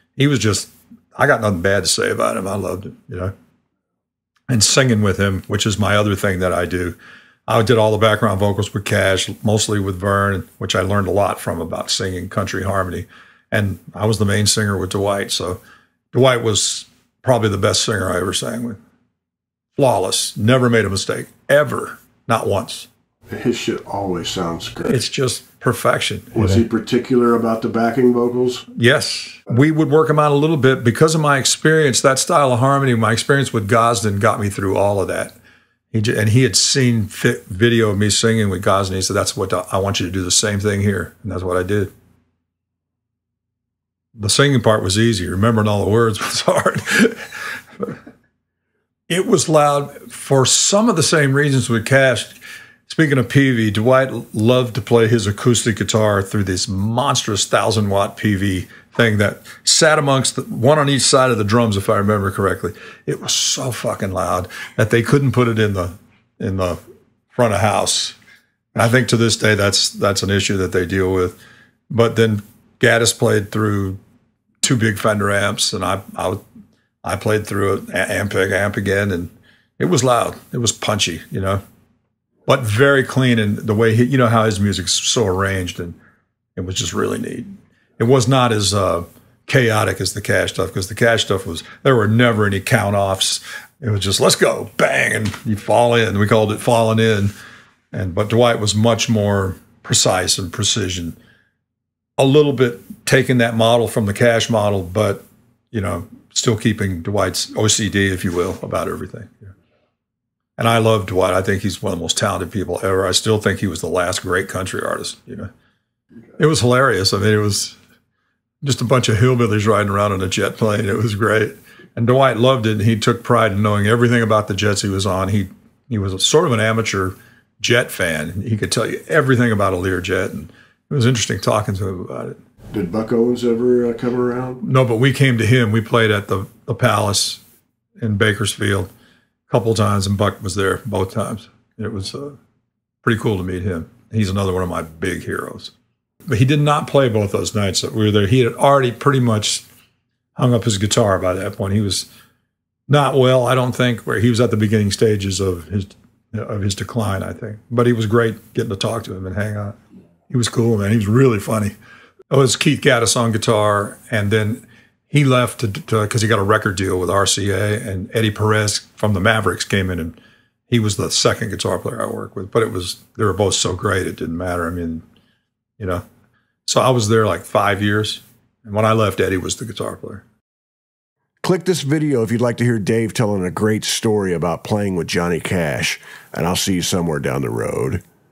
He was just, I got nothing bad to say about him. I loved him, you know. And singing with him, which is my other thing that I do. I did all the background vocals with Cash, mostly with Vern, which I learned a lot from about singing country harmony. And I was the main singer with Dwight. So Dwight was probably the best singer I ever sang with. Flawless, never made a mistake, ever, not once. His shit always sounds great. It's just perfection. Was he particular about the backing vocals? Yes. We would work him out a little bit because of my experience, that style of harmony, my experience with Gosdin got me through all of that. He and he had seen video of me singing with Gosdin. He said, That's what I want you to do the same thing here. And that's what I did the singing part was easy. Remembering all the words was hard. It was loud for some of the same reasons with Cash. Speaking of Peavey, Dwight loved to play his acoustic guitar through this monstrous thousand watt Peavey thing that sat amongst the, one on each side of the drums, if I remember correctly. It was so fucking loud that they couldn't put it in the in the front of house. And I think to this day that's that's an issue that they deal with. But then Gattis played through two big Fender amps, and I I, I played through it amp amp again, and it was loud. It was punchy, you know, but very clean. And the way he, you know, how his music's so arranged, and it was just really neat. It was not as uh, chaotic as the Cash stuff because the Cash stuff was there were never any count offs. It was just let's go, bang, and you fall in. We called it falling in, and but Dwight was much more precise and precision a little bit taking that model from the cash model, but you know, still keeping Dwight's OCD, if you will, about everything. Yeah. And I love Dwight. I think he's one of the most talented people ever. I still think he was the last great country artist. You know, it was hilarious. I mean, it was just a bunch of hillbillies riding around in a jet plane. It was great. And Dwight loved it. He took pride in knowing everything about the jets he was on. He he was a, sort of an amateur jet fan. He could tell you everything about a Learjet, and it was interesting talking to him about it. Did Buck Owens ever uh, come around? No, but we came to him. We played at the, the Palace in Bakersfield a couple times, and Buck was there both times. It was uh, pretty cool to meet him. He's another one of my big heroes. But he did not play both those nights that we were there. He had already pretty much hung up his guitar by that point. He was not well, I don't think, where he was at the beginning stages of his of his decline, I think. But he was great getting to talk to him and hang out. He was cool, man. He was really funny. Oh, it was Keith Gattis on guitar, and then he left because he got a record deal with RCA, and Eddie Perez from the Mavericks came in, and he was the second guitar player I worked with. But it was they were both so great, it didn't matter. I mean, you know, so I was there like five years, and when I left, Eddie was the guitar player. Click this video if you'd like to hear Dave telling a great story about playing with Johnny Cash, and I'll see you somewhere down the road.